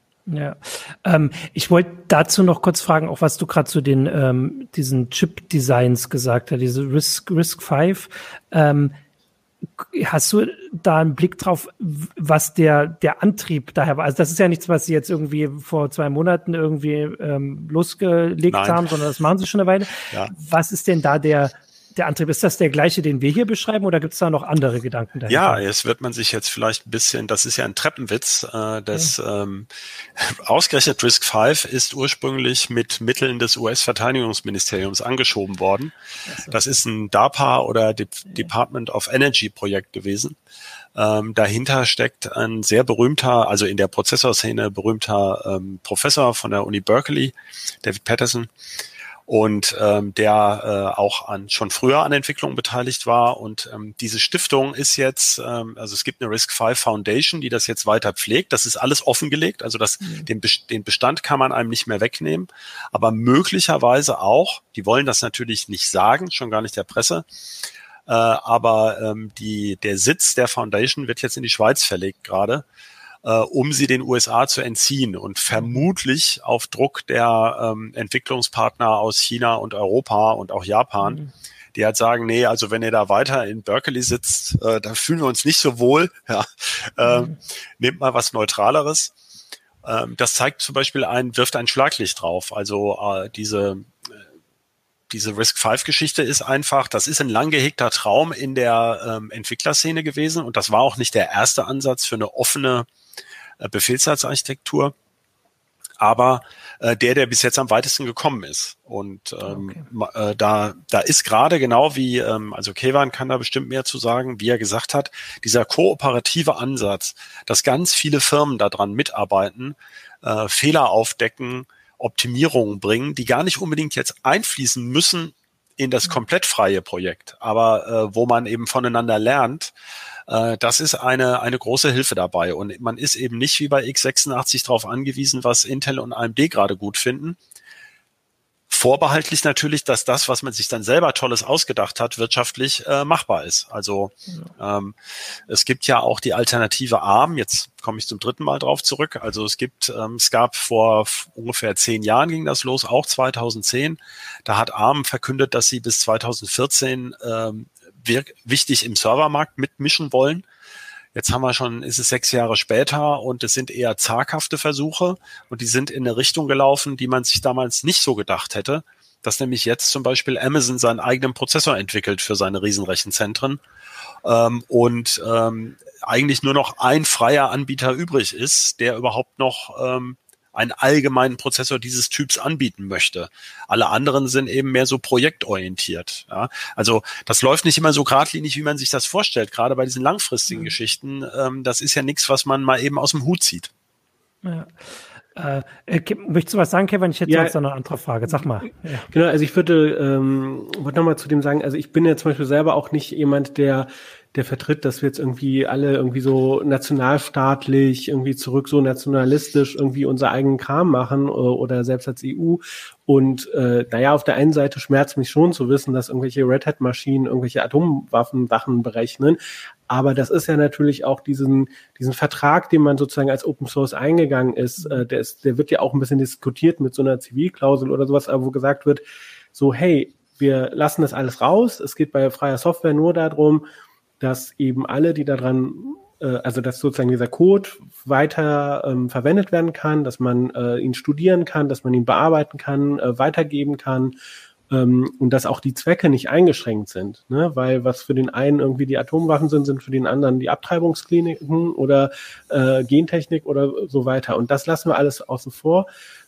Ja, ähm, ich wollte dazu noch kurz fragen, auch was du gerade zu den ähm, diesen Chip-Designs gesagt hast, diese Risk Risk 5. Ähm, Hast du da einen Blick drauf, was der, der Antrieb daher war? Also das ist ja nichts, was sie jetzt irgendwie vor zwei Monaten irgendwie ähm, losgelegt Nein. haben, sondern das machen sie schon eine Weile. Ja. Was ist denn da der, der Antrieb, ist das der gleiche, den wir hier beschreiben oder gibt es da noch andere Gedanken dahinter? Ja, jetzt wird man sich jetzt vielleicht ein bisschen, das ist ja ein Treppenwitz, äh, das ja. ähm, ausgerechnet Risk 5 ist ursprünglich mit Mitteln des US-Verteidigungsministeriums angeschoben worden. So. Das ist ein DARPA oder De ja. Department of Energy Projekt gewesen. Ähm, dahinter steckt ein sehr berühmter, also in der Prozessorszene berühmter ähm, Professor von der Uni Berkeley, David Patterson, und ähm, der äh, auch an, schon früher an Entwicklung beteiligt war. Und ähm, diese Stiftung ist jetzt, ähm, also es gibt eine Risk 5 Foundation, die das jetzt weiter pflegt. Das ist alles offengelegt, also das, mhm. den, den Bestand kann man einem nicht mehr wegnehmen. Aber möglicherweise auch, die wollen das natürlich nicht sagen, schon gar nicht der Presse, äh, aber ähm, die, der Sitz der Foundation wird jetzt in die Schweiz verlegt gerade, äh, um sie den USA zu entziehen und vermutlich auf Druck der ähm, Entwicklungspartner aus China und Europa und auch Japan. Mhm die halt sagen, nee, also wenn ihr da weiter in Berkeley sitzt, äh, da fühlen wir uns nicht so wohl. Ja, ähm, mhm. Nehmt mal was Neutraleres. Ähm, das zeigt zum Beispiel ein, wirft ein Schlaglicht drauf. Also äh, diese diese Risk-5-Geschichte ist einfach, das ist ein lang gehegter Traum in der ähm, Entwicklerszene gewesen und das war auch nicht der erste Ansatz für eine offene äh, Befehlssatzarchitektur, aber äh, der, der bis jetzt am weitesten gekommen ist. Und ähm, okay. äh, da, da ist gerade genau wie, ähm, also Kevan kann da bestimmt mehr zu sagen, wie er gesagt hat, dieser kooperative Ansatz, dass ganz viele Firmen daran mitarbeiten, äh, Fehler aufdecken, Optimierungen bringen, die gar nicht unbedingt jetzt einfließen müssen in das mhm. komplett freie Projekt, aber äh, wo man eben voneinander lernt, äh, das ist eine, eine große Hilfe dabei. Und man ist eben nicht wie bei x86 darauf angewiesen, was Intel und AMD gerade gut finden, Vorbehaltlich natürlich, dass das, was man sich dann selber Tolles ausgedacht hat, wirtschaftlich äh, machbar ist. Also ähm, es gibt ja auch die Alternative ARM. Jetzt komme ich zum dritten Mal drauf zurück. Also es gibt, ähm, es gab vor ungefähr zehn Jahren ging das los, auch 2010. Da hat ARM verkündet, dass sie bis 2014 ähm, wichtig im Servermarkt mitmischen wollen. Jetzt haben wir schon, ist es sechs Jahre später und es sind eher zaghafte Versuche und die sind in eine Richtung gelaufen, die man sich damals nicht so gedacht hätte, dass nämlich jetzt zum Beispiel Amazon seinen eigenen Prozessor entwickelt für seine Riesenrechenzentren ähm, und ähm, eigentlich nur noch ein freier Anbieter übrig ist, der überhaupt noch ähm, einen allgemeinen Prozessor dieses Typs anbieten möchte. Alle anderen sind eben mehr so projektorientiert. Ja? Also das läuft nicht immer so geradlinig, wie man sich das vorstellt, gerade bei diesen langfristigen mhm. Geschichten. Ähm, das ist ja nichts, was man mal eben aus dem Hut zieht. Ja. Äh, äh möchtest du was sagen, Kevin? Ich hätte ja, noch eine andere Frage. Sag mal. Ja. Genau, also ich würde, ähm, wollte nochmal zu dem sagen, also ich bin ja zum Beispiel selber auch nicht jemand, der der vertritt, dass wir jetzt irgendwie alle irgendwie so nationalstaatlich, irgendwie zurück so nationalistisch irgendwie unser eigenen Kram machen äh, oder selbst als EU. Und äh, naja, auf der einen Seite schmerzt mich schon zu wissen, dass irgendwelche Red Hat-Maschinen irgendwelche Atomwaffensachen berechnen. Aber das ist ja natürlich auch diesen, diesen Vertrag, den man sozusagen als Open Source eingegangen ist, äh, der ist, der wird ja auch ein bisschen diskutiert mit so einer Zivilklausel oder sowas, wo gesagt wird, so, hey, wir lassen das alles raus. Es geht bei freier Software nur darum, dass eben alle, die daran, äh, also dass sozusagen dieser Code weiter ähm, verwendet werden kann, dass man äh, ihn studieren kann, dass man ihn bearbeiten kann, äh, weitergeben kann ähm, und dass auch die Zwecke nicht eingeschränkt sind. Ne? Weil was für den einen irgendwie die Atomwaffen sind, sind für den anderen die Abtreibungskliniken oder äh, Gentechnik oder so weiter. Und das lassen wir alles außen vor.